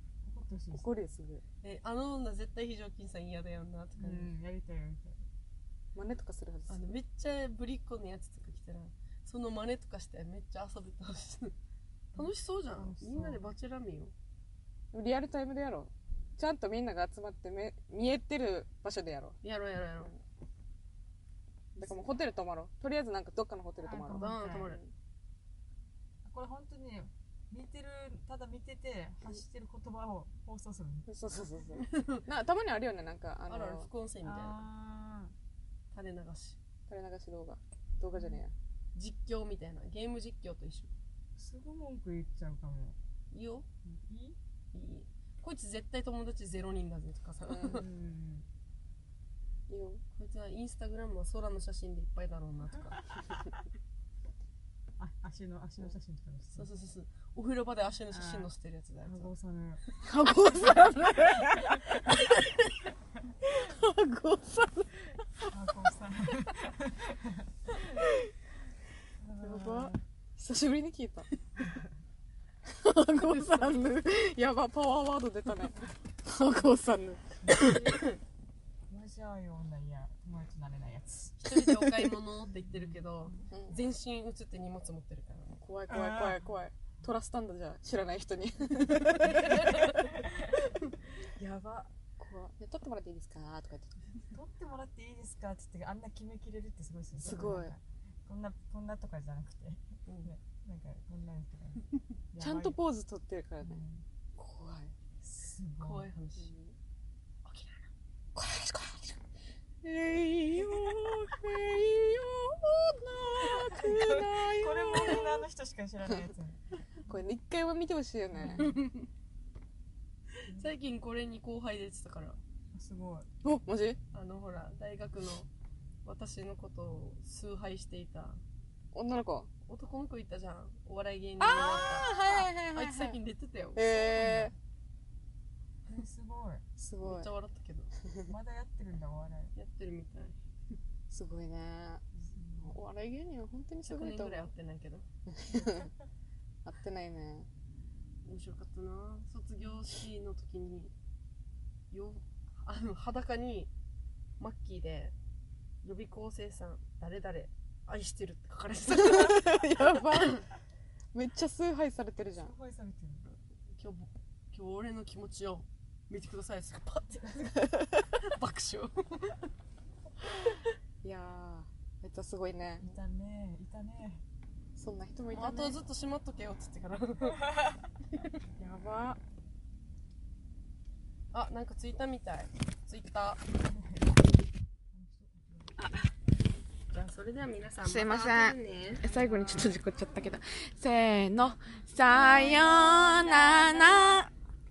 怒ってほしいです怒るよすぐであの女絶対非常勤さん嫌だよなとかうね、んやりたいやりたい真似とかするはあずのめっちゃぶりっ子のやつとか来たらその真似とかしてめっちゃ遊べたし楽しそうじゃん楽しそうみんなでバチェラ見よリアルタイムでやろうちゃんとみんなが集まってめ見えてる場所でやろうやろうやろうやうろだからもうホテル泊まろうとりあえずなんかどっかのホテル泊まろううあバーンはい止まるこれ本当に見てるただ見てて発してる言葉を放送するのそうそうそう そうなたまにあるよねなんかああのるある副音声みたいなあ垂れ流し垂れ流し動画動画じゃねえや実況みたいなゲーム実況と一緒ーすぐ文句言っちゃうかもいいよいいいいこいつ絶対友達ゼロ人だぜとかさ、うこうんいいよいつはインスタグラムは空の写真でいっぱいだろうなとかあ足の足の写真とかですそうそうそうそうお風呂場で足の写真載せてるやつだよあ ごさん羽子 さん羽子さんあごさんやば久しぶりに聞いた羽子さんぬやばパワーワード出たね羽子さんぬマジああいう女嫌友達になれないやつ一人でお買い物って言ってるけ どうん全身映って荷物持ってるから怖い怖い怖い怖いトラスタンドじゃ知らない人 にやば怖いね撮ってもらっていいですかとか言って撮ってもらっていいですかって言ってあんな決めきれるってすごいですねすごいこんなこんなとかじゃなくてうんなんかこんなのとかちゃんとーポーズ撮ってるからズね、怖い、すごい怖い話起きらな怖い話怖い話栄養栄養なくないこれよもみんなあの人しか知らないやつ これね一回は見てほしいよね最近これに後輩出てたからすごいおマジあのほら大学の私のことを崇拝していた女の子男の子いたじゃんお笑い芸人にあなっあはいはいはいはたあいいつ最近出てたよめっええすごいー、すごいちゃ笑ったけどまだやってるんだお笑いやってるみたいすごいねお笑い芸人は本当にす100ごい年と思ぐらい会っうてないけど合ってないね面白かったな卒業式の時によあの裸にマッキーで予備校生さん誰々愛してるって書かれて たやばめっちゃ崇拝されてるじゃんすごいされてる今日ぼ今日俺の気持ちを見てくださいスパッて爆笑いやーめっちゃすごいねいたねいたねそんな人もいたねあとずっとしまっとけよっつってからやばあなんかついたみたいツイッターそれでは皆さんすいませんた後でねえ最後にちょっと事故っちゃったけどせーのさようなら